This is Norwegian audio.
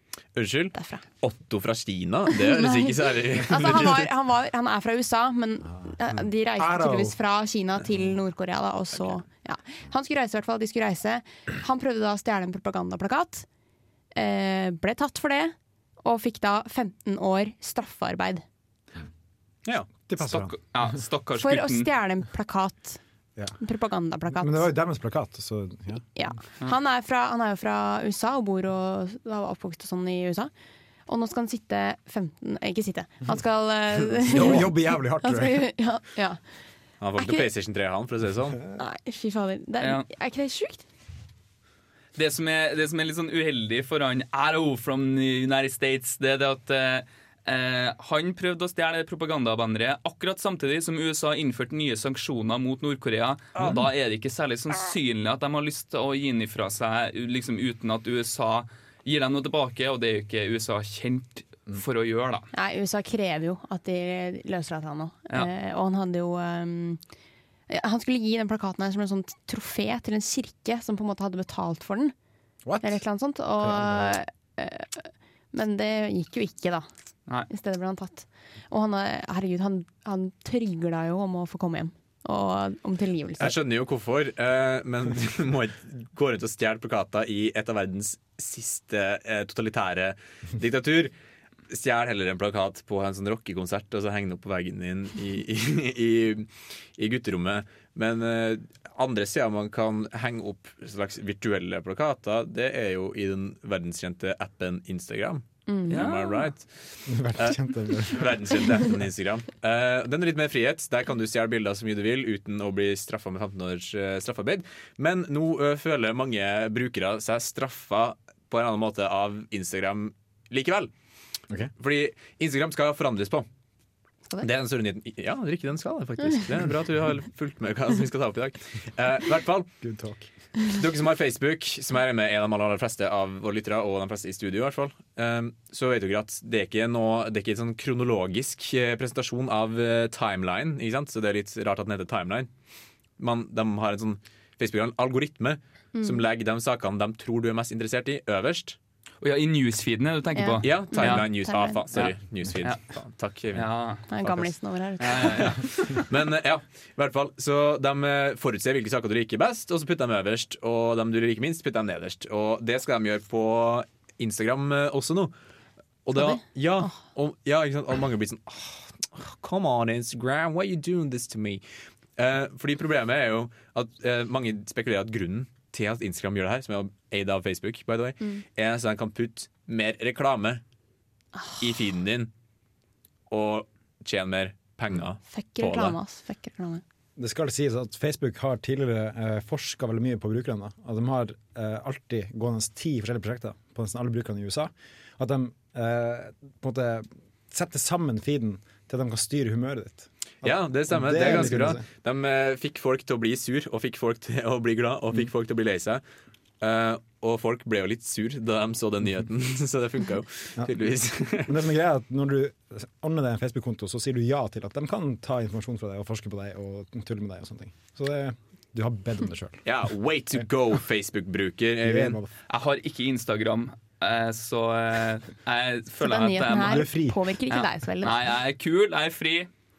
Unnskyld? derfra. Otto fra Kina? Det høres ikke særlig Altså, han, var, han, var, han er fra USA, men eh, de reiste tydeligvis fra Kina til Nord-Korea. da, Og så, ja. Han skulle reise, i hvert fall. De skulle reise. Han prøvde da å stjele en propagandaplakat. Eh, ble tatt for det, og fikk da 15 år straffearbeid. Ja. Det passer Stakk, ja, Stakkars For å gutten. stjele en plakat. Ja. En propagandaplakat. Men det var jo deres plakat, så ja. Ja. Han, er fra, han er jo fra USA og bor og var oppvokst og sånn i USA. Og nå skal han sitte 15 eh, Ikke sitte. Han skal eh, Jobbe- jævlig hardt, han tror jeg. ja, ja. Han får ikke PlayStation 3, han, for å si det sånn. Nei, fy fader. Det er, Ja. er ikke det sjukt? Det som, er, det som er litt sånn uheldig for han Arrow from the United States, det er det at eh, han prøvde å stjele propagandabanneret akkurat samtidig som USA innførte nye sanksjoner mot Nord-Korea. Og Da er det ikke særlig sannsynlig at de har lyst til å gi den ifra seg liksom uten at USA gir dem noe tilbake, og det er jo ikke USA kjent for å gjøre, da. Nei, USA krever jo at de løslater han nå. Ja. Eh, og han hadde jo um, Han skulle gi den plakaten her som en sånn trofé til en kirke som på en måte hadde betalt for den. Eller et eller annet sånt. Og, eh, men det gikk jo ikke, da. I stedet ble han tatt. Og han, er- herregud, han, han trygla jo om å få komme hjem. Og om tilgivelse. Jeg skjønner jo hvorfor, eh, men du må ikke gå rundt og stjele plakater i et av verdens siste eh, totalitære diktatur. Stjel heller en plakat på en sånn rockekonsert og så heng den opp på veggen din i, i, i, i gutterommet. Men uh, andre steder man kan henge opp slags virtuelle plakater, det er jo i den verdenskjente appen Instagram. Mm. Am I right? Verdenskjente. Eh, verdenskjente appen Instagram. Uh, den er litt mer frihet. Der kan du stjele bilder så mye du vil uten å bli straffa med 15 års uh, straffarbeid. Men nå uh, føler mange brukere seg straffa på en annen måte av Instagram likevel. Fordi Instagram skal forandres på. det? er den store nyheten. Ja, Rikke, den skal det faktisk. Det er bra at du har fulgt med hva vi skal ta opp i dag. Uh, I hvert fall. Dere som har Facebook, som er med av de aller, fleste av våre lyttere, og de fleste i studio, i hvert fall, eh, så vet dere at det er ikke noe Det er ikke en sånn kronologisk eh, presentasjon av timeline, ikke sant? så det er litt rart at den heter timeline. Men de har en sånn Facebook-algoritme Mm. som legger de sakene de tror du er mest interessert i, øverst. Ja, I newsfeeden er du tenker på? Ja, timeline Ja. news. Ah, faen, sorry, Ja. newsfeed. Ja. Faen, takk, det er gamlisen over her. Men eh, ja, i hvert fall Så de eh, forutser hvilke saker du liker best, og så putter de øverst. Og dem du liker minst, putter de nederst. Og det skal de gjøre på Instagram eh, også nå. Og da, ja, og, ja, ikke sant? og mange blir sånn oh, Come on, Instagram, why are you doing this to me? Eh, fordi problemet er jo at eh, mange spekulerer at grunnen til at Instagram gjør det her, som er eid av Facebook, by the way, Mm. er så de kan putte mer reklame i feeden din og tjene mer penger Fuck på reklame, det. Fuck reklame. Det skal sies at Facebook har tidligere eh, forska veldig mye på brukerne. At de har eh, alltid gående ti forskjellige prosjekter på nesten alle brukerne i USA. At de eh, på en måte setter sammen feeden til at de kan styre humøret ditt. Ja, det stemmer. Det, Det er ganske bra. De eh, fikk folk til å bli sur, og fikk folk til å bli glad, og fikk folk til å bli lei seg. Uh, og folk ble jo litt sur da de så den nyheten, så det funka jo tydeligvis. Men det som er greia er at Når du ordner deg en Facebook-konto, så sier du ja til at de kan ta informasjon fra deg og forske på deg og tulle med deg. og sånne ting. Så det, du har bedt om det sjøl. Ja, way to go, Facebook-bruker. Jeg har ikke Instagram, eh, så jeg Så føler den at jeg nyheten her påvirker ikke deg så veldig. Nei, jeg er kul, jeg er fri.